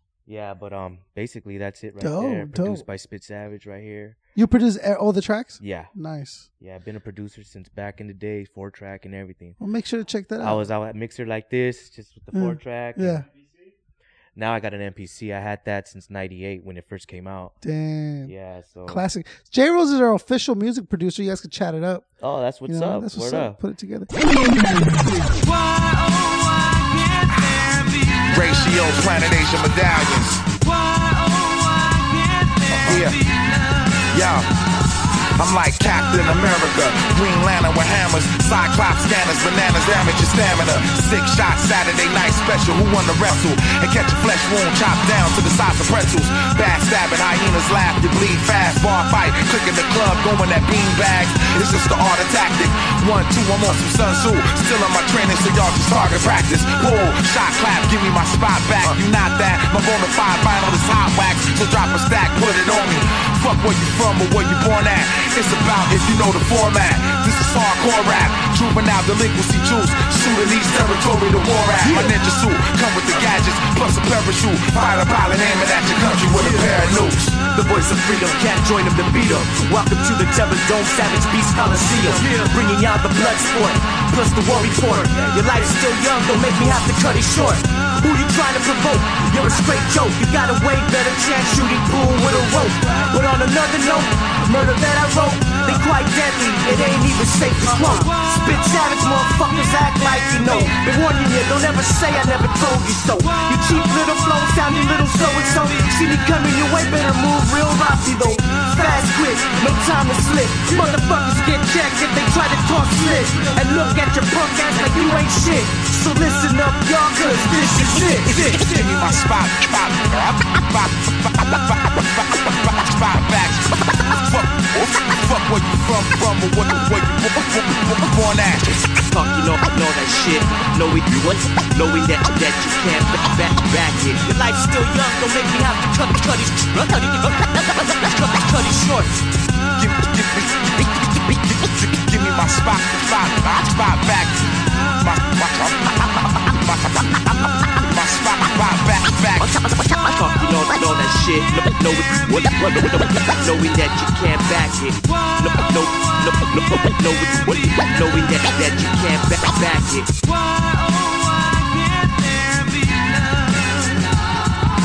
Yeah, but um, basically that's it right Dope, there. Produced dope. by Spit Savage right here. You produce e- all the tracks? Yeah, Nice. yeah. I've been a producer since back in the day, four track and everything. Well make sure to check that out. I was out at Mixer like this, just with the Mm, four track. and yeah. Now I got an NPC. I had that since '98 when it first came out. Damn. Yeah, so Classic. J Rose is our official music producer. You guys can chat it up. oh, that's You what's know, up. That's what's Word up. up. Put it together. Ratio Planet Asia medallions. Yeah. Yeah. I'm like Captain America, Green Lantern with hammers, Cyclops scanners, bananas damage your stamina. Six shot Saturday night special, who won the wrestle? And catch a flesh wound chopped down to the size of pretzels. Bad stabbing, hyenas laugh, you bleed fast. Bar fight, clicking the club, going at bean bags. It's just the art of tactic. One, two, I'm on some Sun Tzu. Still on my training, so y'all just target practice. Pull, shot clap, give me my spot back. You not that, my bona fide vinyl is hot wax. So drop a stack, put it on me. Fuck where you from or where you born at. It's about if you know the format. This is hardcore rap. Juvenile delinquency juice. Sudanese territory, the war rap. My ninja suit. Come with the gadgets, plus a parachute. Fire the pilot, aim it at your country with a pair of nukes. The voice of freedom, can't join them to beat 'em. Welcome to the Terror Dome Savage Beast Coliseum. Bringing y'all the blood sport, plus the war report. Your life's still young, don't make me have to cut it short. Who you trying to provoke? You're a straight joke. You got a way better chance shooting pool with a rope. But on another note, murder that I wrote, they quite deadly. It ain't even safe to smoke. Spit savage motherfuckers act like you know. Been warning you, don't ever say I never told you so. You cheap little flow sounding little so and so. See me coming your way, better move real rocky though. Fast, quick, no time to slip. Motherfuckers get checked if they try to talk slick. And look at your punk ass like you ain't shit. So listen up, y'all, cause this is it. Give me my spot, spot, spot, spot, spot, spot, spot back. Fuck, fuck where you from, from or what, where you where you born at. Fuck, you know, know that shit. Knowing you what? Knowing that, that you can't back, back, back it. Your life's still young, don't make me have to cut, cut it, cut it, cut it, cut it short. Give, give, give, give, give, give, give, give, give me my spot, spot, spot, spot back. My, my, my, my, my, my spot, spot back, back. Fuck, you know, know that shit. Know, know, what, what, what, knowing that you can't back it. Know, know, know, know, know, what, knowing that, that you can't back, back it.